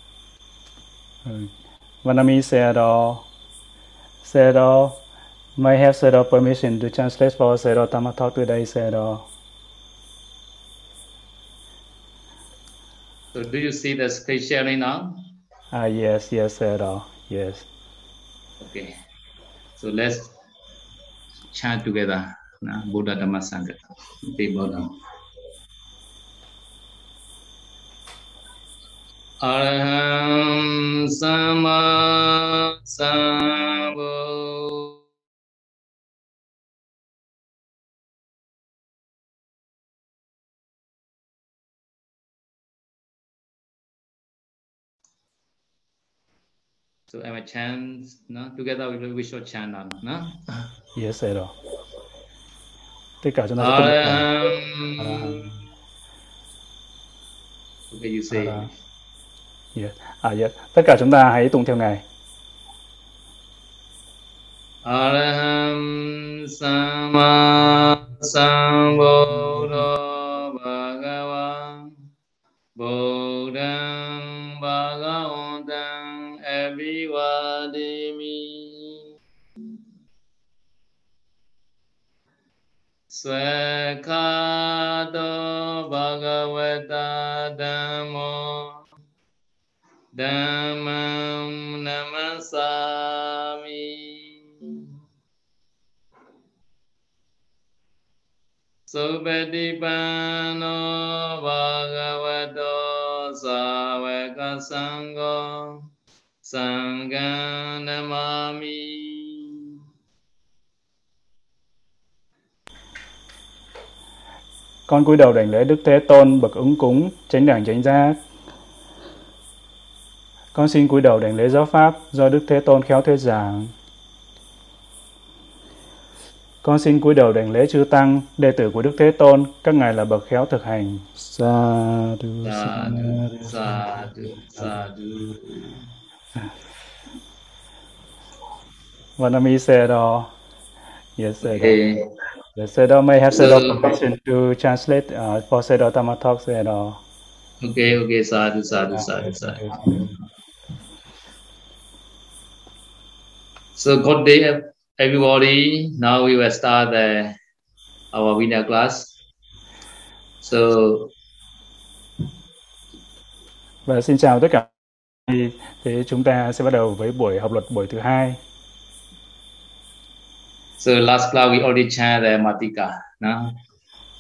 Vanami Sayadaw, Sayadaw, may I have Sayadaw permission to translate for Sayadaw Tama talk today, Sayadaw? So do you see the screen sharing now? Ah, yes, yes, Sayadaw, yes. Okay. So let's chant together. Now, Buddha Dhamma Sangha. Bow down. Araham Sama Sambuddhassa So am I chant, no? Together we, we should chant no? Yes, thầy rồi. Tất cả chúng ta sẽ um, Araham. Okay, you say. Araham. Yes. À, yes. Tất cả chúng ta hãy tụng theo ngài. Araham Sama Sambuddho Svekhato Bhagavata Dhammo Dhammam Namasami Supatipanno Bhagavato Savaka Sangho Sangham Namami Con cúi đầu đảnh lễ Đức Thế Tôn bậc ứng cúng, chánh đẳng chánh giác. Con xin cúi đầu đảnh lễ giáo pháp do Đức Thế Tôn khéo thuyết giảng. Con xin cúi đầu đảnh lễ chư tăng, đệ tử của Đức Thế Tôn, các ngài là bậc khéo thực hành. Sa du Sadhu, sadhu, sadhu. Vanami Sayadaw. Yes, Sayadaw. Okay. Yes, Sayadaw may have So- permission to translate uh, for Sayadaw Tama Talk, Sayadaw. Okay, okay, sadhu, sadhu, sadhu, sadhu. So good day, everybody. Now we will start the, our winner class. So Và xin chào tất cả. Thì chúng ta sẽ bắt đầu với buổi học luật buổi thứ hai. So last class we already chant the Matika. No?